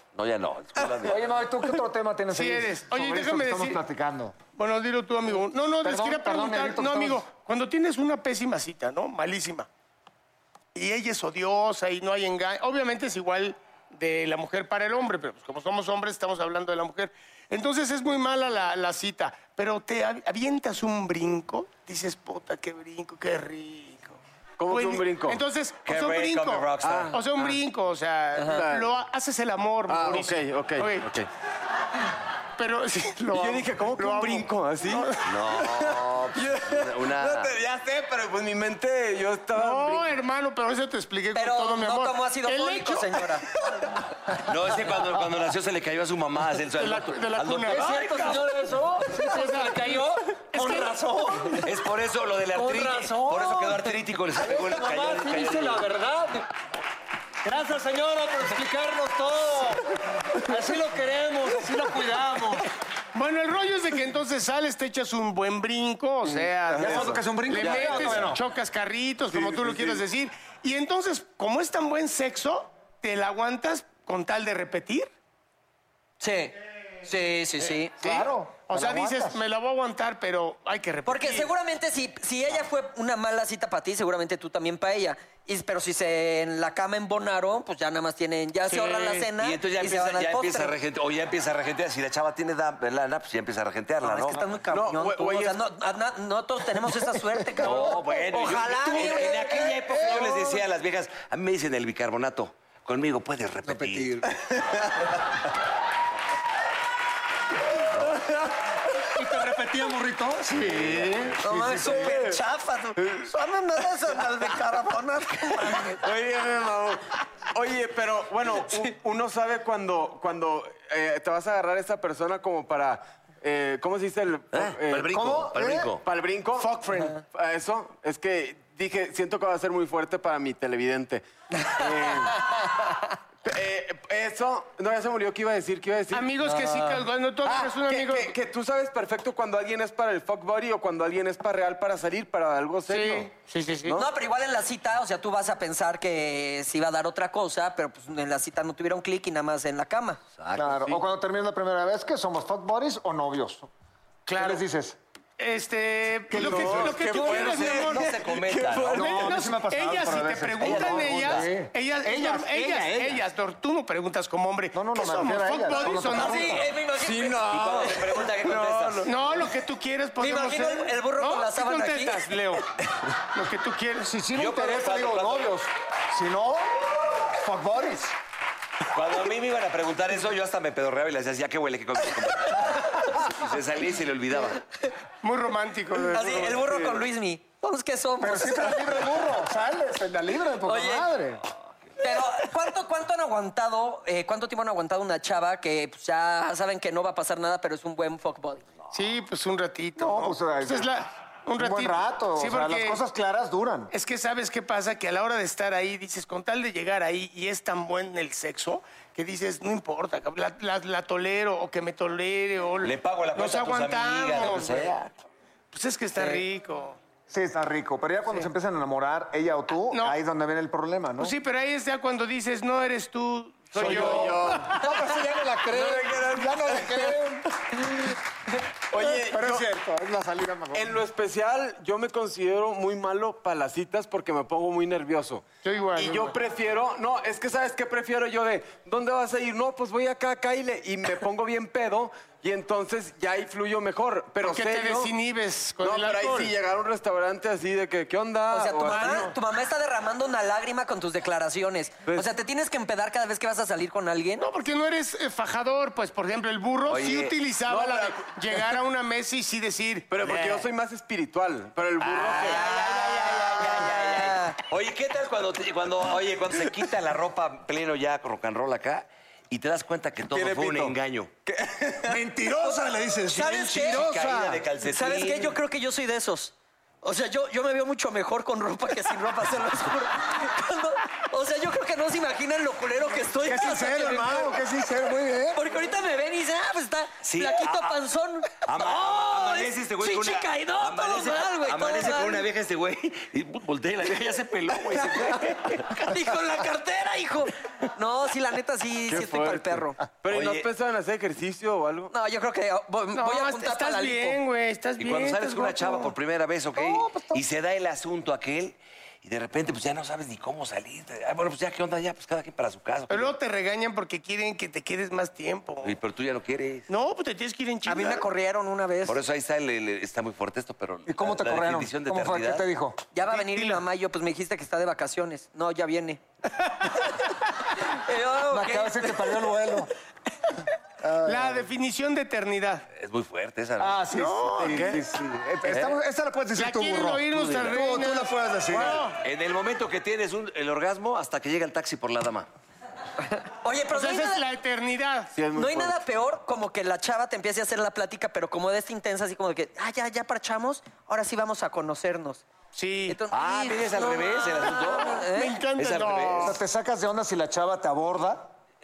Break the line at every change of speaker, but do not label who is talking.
No, ya no. disculpa, Dios.
Oye, Mau, ¿tú qué otro tema tienes
Sí
ahí
eres.
sobre
Oye,
esto
déjame
que estamos
decir-
platicando.
Bueno, dilo tú, amigo. No, no, les
Perdón, perdón,
quería preguntar.
Negrito,
no,
estamos-
amigo, cuando tienes una pésima cita, ¿no? Malísima. Y ella es odiosa y no hay engaño. Obviamente es igual de la mujer para el hombre, pero pues como somos hombres estamos hablando de la mujer. Entonces es muy mala la, la cita, pero te av- avientas un brinco, dices, puta, qué brinco, qué rico.
¿Cómo que un
Buen-
brinco?
Entonces,
Qué
o sea, un
rico,
brinco. Ah.
mi rockstar.
o sea, un brinco, o sea, lo ha- haces el amor.
Ah,
Mauricio.
ok, ok, ok.
pero sí, lo
Y yo
amo,
dije, ¿cómo que
lo
un
amo.
brinco así?
No, pues,
No
una...
te- ya sé, pero pues mi mente, yo estaba...
No, hermano, pero eso te expliqué
Pero
con todo mi
no
amor.
tomó ácido
El
fólico,
hecho-
señora.
No, es que cuando, cuando nació se le cayó a su mamá. se-
De la, de la
al
cuna.
doctor.
¿Es cierto, señor, eso? ¿Se le cayó? Con razón.
Es por eso lo de la
Con
artritis.
razón.
Por eso quedó artrítico. Les pegó el
Mamá,
cayó,
sí
le
dice
cayó.
la verdad. Gracias, señora, por explicarnos todo. Así lo queremos, así lo cuidamos.
Bueno, el rollo es de que entonces sales, te echas un buen brinco, o sea,
Ya
le-
sabes lo que es un brinco.
le
Ya,
metes,
ya, bueno.
chocas carritos, como tú
sí,
lo
sí.
quieras decir. Y entonces, como es tan buen sexo, te la aguantas con tal de repetir.
Sí, sí, sí,
Eh,
sí.
Claro.
O
te
sea,
la
dices,
aguantas.
me la voy a aguantar, pero hay que repetir.
Porque seguramente si, si ella fue una mala cita para ti, seguramente tú también para ella. Y- pero si se en la cama embonaron, pues ya nada más tienen, ya se ahorran la cena
Y entonces ya
se van
empieza,
al
ya empieza a
postre.
regentear. O ya empieza a regentear. Si la chava tiene da- lana, pues ya empieza a regentearla, ¿no?
Es que estás muy cabrón.
No, güey,
tú.
güey,
O sea,
es-
no, a- na- no todos tenemos esa suerte, cabrón.
No, bueno. yo-
Ojalá. eh,
yo- en,
güey.
en aquella época yo les decía a las viejas, a mí me dicen el bicarbonato. Conmigo puedes repetir.
¿Y te repetía, burrito?
No mames, súper chafa. tú. Son unas las de caraponas.
Oye, me mamó. Oye, pero bueno, u- uno sabe cuando, cuando eh, te vas a agarrar a esa persona como para. eh, ¿Cómo se dice el.
Ah,
¿Eh? Para el brinco, para el brinco.
Para el brinco. Fuck friend. Eso, es que dije, siento que va a ser muy fuerte para mi televidente. Eh, eh, eso, no, ya se murió. ¿Qué iba a decir? ¿Qué iba a decir?
Amigos que sí, que cuando tú
Ah,
eres un
que,
amigo...
que- que tú sabes perfecto cuando alguien es para el fuck buddy o cuando alguien es para real para salir, para algo serio.
Sí, sí, sí, sí.
¿No? pero igual en la cita, o sea, tú vas a pensar que se iba a dar otra cosa, pero pues en la cita no tuvieron clic y nada más en la cama.
Claro. O cuando terminas la primera vez, que somos fuck buddies o novios.
Claro.
¿Qué les dices?
Este, lo que, lo que
qué
tú quieras, mi
fuerte.
amor.
No se cometa, ¿no?
No, a mí
Ellas,
sí me ha pasado
ellas,
para
si te
veces.
preguntan
Ella,
ellas,
sí.
ellas, ellas, ellas,
Ellas, ella, ella.
no, tú no preguntas como hombre.
No, no, no,
¿Qué
me refiero
somos?
a
¿Fuck
ellas,
buddies
cuando
o
te
no?
preguntan.
Ah, eh, me imagino.
Sí, no.
Cuando te pregunta, ¿qué contestas?
No, lo que tú quieres podemos
imagino
ser.
el- el burro
¿No?
con la
¿Qué
sábana aquí?
contestas, Leo? Lo que tú quieres.
Si sí me
Yo
interesa,
cuando-
digo
cuando-
novios. Si no, fuck buddies.
Cuando a mí me iban a preguntar eso, yo hasta me pedorreaba y le decía, ya que huele, que comí. Y se salía y se le olvidaba.
Muy romántico.
Así, Ah, el burro con Luismi. Entonces, ¿qué somos?
Pero si te la libre el burro, sales, te la libre de poca
Oye.
madre.
Pero, ¿cuánto, cuánto han aguantado, eh, cuánto tiempo han aguantado una chava que pues, ya saben que no va a pasar nada, pero es un buen fuck body?
Sí, pues un ratito.
No, pues, ay,
es la- un ratito.
buen rato.
Sí,
o sea,
porque
las cosas claras duran.
Es que sabes qué pasa, que a la hora de estar ahí, dices, con tal de llegar ahí y es tan buen el sexo, que dices, no importa, cab- la, la- la tolero o que me tolere o...
Le pago la
Nos
cuenta a tus amigas, lo que
aguantamos.
sea.
Pues es que está rico.
Sí, está rico. Pero ya cuando se empiezan a enamorar, ella o tú,
Ah, no.
ahí es donde viene el problema, ¿no?
Pues sí, pero ahí es ya cuando dices, no eres tú, soy, yo.
No, pero sí, ya no la creen. ya no la creen.
Oye,
Pero
yo-
es cierto, es la salida mejor.
En lo especial, yo me considero muy malo para las citas porque me pongo muy nervioso.
Yo igual,
Y
yo
yo
igual.
prefiero, no, es que ¿sabes qué prefiero yo de? ¿Dónde vas a ir? No, pues voy acá, acá y, le- y me pongo bien pedo y entonces ya ahí fluyo mejor. Pero
Porque te
serio,
desinhibes con
No,
el
pero ahí
alcohol.
sí llegar a un restaurante así de que, ¿qué onda?
O sea, tu
así,
mamá,
¿no?
tu mamá está derramando una lágrima con tus declaraciones.
Pues-
o sea, te tienes que empedar cada vez que vas a salir con alguien.
No, porque no eres eh, fajador, pues, por ejemplo, el burro sí
Oye,
utilizaba
no,
la de
pero-
llegar a una mesa y sí decir...
Pero porque yo
"Bleh".
soy más espiritual, pero el burro
Ah,
Oye, ¿qué tal cuando, te- cuando, oye, cuando se quita la ropa pleno ya rock and roll acá y te das cuenta que todo
Tiene
fue un
pito.
engaño?
Mentirosa, le dices.
¿Sabes qué?
Caída de calcetín.
¿Sabes qué? Yo creo que yo soy de esos. O sea, yo, yo me veo mucho mejor con ropa que sin ropa, se lo juro. Cuando- o sea, yo creo que no se imaginan lo culero que estoy.
Qué sincero, hermano, qué sincero, muy bien.
Porque ahorita me ven y dicen, ah, pues está
Sí,
flaquito
a- a-
panzón.
Ama-
¡Oh!
¡No!
amanece este güey con
Chichi
una-
caído, todo
amanece-
mal, güey. todo
Amanece con
mal.
una vieja este güey y put, voltea y la vieja ya se peló, güey. se fue.
Y con la cartera, hijo. No, sí, la neta, sí, sí estoy para el perro.
Pero ¿y no
Oye.
has pensado en hacer ejercicio o algo?
No, yo creo que voy,
No,
voy
est-
a apuntar para la
estás
lipo.
bien, güey, estás
Y
bien.
cuando sales
estás
con una
guapo.
chava por primera vez, ¿ok?
No, pues, to-
y se da el asunto aquel y de repente pues ya no sabes ni cómo salir. Ah, bueno, pues ya, ¿qué onda? Ya, pues cada quien para su casa.
Pero luego te regañan porque quieren que te quedes más tiempo.
Oye, pero tú ya no quieres.
No, pues te tienes que ir en
A
chinga.
mí me corrieron una vez.
Por eso ahí está, el, el- está muy fuerte esto, pero...
¿Y cómo
la-
te
la
corrieron?
definición de
¿Cómo fue? ¿Qué
eternidad.
te dijo?
Ya va a venir mi mamá y yo, pues me dijiste que está de vacaciones. No, ya viene. Y yo,
Me este
ok.
acaba de decir que perdió el vuelo.
La definición de eternidad.
Es muy fuerte esa. ¿no?
Ah, sí, sí, sí, sí. Estamos- esta la puedes decir
¿La
tú,
quieren
burro.
oír
Tú
nuestra
dila.
reina?
Tú, tú la puedes decir.
Bueno,
En el momento que tienes un- el orgasmo hasta que llega el taxi por la dama.
Oye, pero
pues
no hay,
esa es
nada,
la eternidad.
Sí, es muy
no hay
fuerte.
nada peor como que la chava te empiece a hacer la plática, pero como de esta intensa, así como de que, ah, ya, ya parchamos, ahora sí vamos a conocernos.
Sí.
Entonces,
Ah,
hijo,
vienes al revés el asunto.
¿eh?
Me encanta.
Es al
no.
revés.
O sea, te sacas de onda si la chava te aborda.